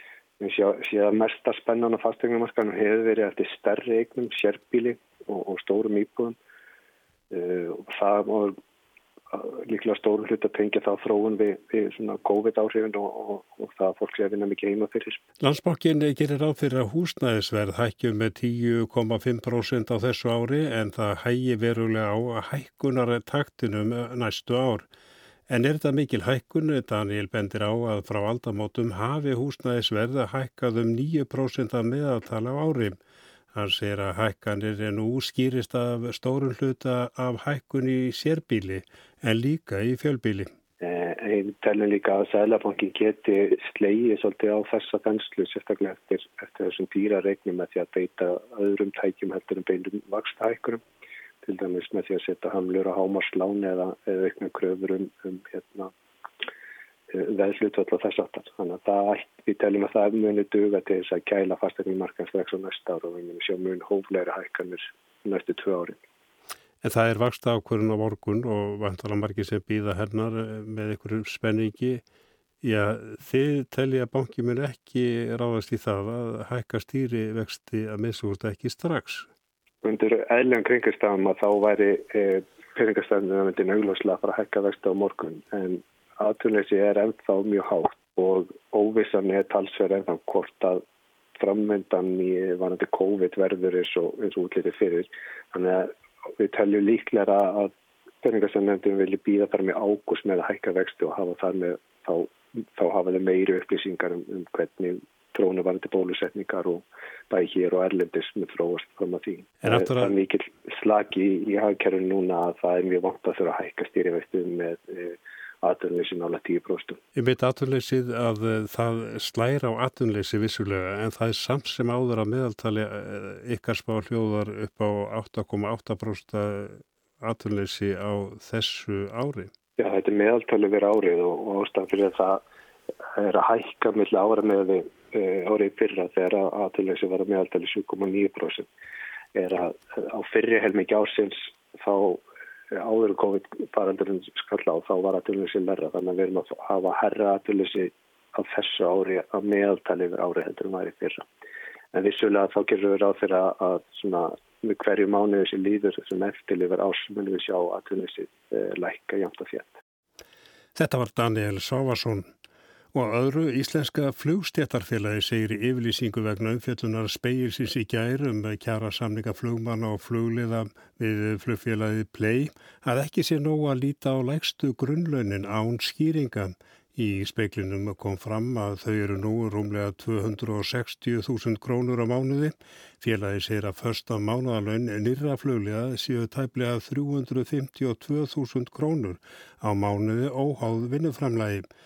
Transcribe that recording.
Við séum að mesta spennan á fastegnamarkaðinu hefur verið eftir stærri eignum, sérbíli og, og stórum íbúðum. E, og það var líklega stóru hlut að tengja það þróun við, við svona COVID áhrifin og, og, og það að fólk sé að vinna mikið heima fyrir. Landsbókin gerir ráð fyrir að húsnæðisverð hækju með 10,5% á þessu ári en það hægi verulega á að hækkunar taktinum næstu ár. En er þetta mikil hækkun? Daniel bendir á að frá aldamótum hafi húsnæðisverð að hækkað um 9% af meðaltala á árim. Hann segir að hækkanir er nú skýrist af stórun hluta af hækkun í sérbíli en líka í fjölbíli. Eh, telum líka að Sælabankin geti slegið svolítið á þessa þenslu sérstaklega eftir, eftir þessum dýra regnum með því að beita öðrum tækjum heldur en beinum vaksta hækkurum til dæmis með því að setja hamlur á hámarslán eða, aukna kröfur um, um hérna, veðslutvöld og þess aftar. Þannig að það, við teljum að það muni duga til þess að kæla fastegni markans strax á næsta ára og við munum sjá mun hóflegri hækkanir næstu tvö ári. En það er vaksta ákvörðun á morgun og vantala margir sem býða hernar eh, með einhverjum spenningi. Já, þið telja að banki mun ekki ráðast í það að hækka stýri vexti að minnst ekki strax. Undir eðlega kringastafum að þá væri eh, peningastafnum að myndi nögláslega að fara að hækka vexti á morgun en aðtunleysi er ennþá mjög hátt og óvissan er talsverð ennþá hvort að framvendan í vanandi COVID verður eins og, og útlítið fyrir. Þannig að við teljum líklega að peningarsamnefndum vilja býða þar með ágúst með að hækka vextu og hafa þar með þá, þá hafa þau meiri upplýsingar um, um hvernig trónavarandi bólusetningar og bæði hér og erlendis með þróast fram að því. Það er mikil slagi í, hagkerfinu núna að það er mjög vant að þurfa að hækka stýrivextu með e, aðtunleysi nála 10%. Ég veit aðtunleysið að það slæra á aðtunleysi vissulega en það er samt sem áður að meðaltali eh, ykkar spá hljóðar upp á 8,8% aðtunleysi á þessu ári. Já, þetta er meðaltali verið árið og, og ástæðan fyrir að það er að hækka millir ára með eh, árið fyrra þegar aðtunleysi var að meðaltali 7,9% er að á fyrri helmingi ársins þá áður COVID farandurinn skalla og þá var aðtölusi merra þannig að við erum að hafa herra aðtölusi á þessu ári að meðaltali yfir ári heldur um aðri fyrra. En vissulega þá gerur við ráð fyrir að svona hverju mánuðu sem líður sem eftirlifur ásmunum við sjá aðtölusi eh, lækka jæmt og fjett. Þetta var Daniel Sávarsson. Og öðru íslenska flugstjættarfélagi segir í yfirlýsingu vegna umfjöllunar speilsins í gærum með kjara samninga flugmanna og flugliða við flugfélagið Play að ekki sé nóg að líta á lægstu grunnlaunin án skýringa. Í speiklinum kom fram að þau eru nú rúmlega 260.000 krónur á mánuði. Félagi segir að första mánuðalögn nýra flugliða séu tæplega 352.000 krónur á mánuði óháð vinnuframlægi.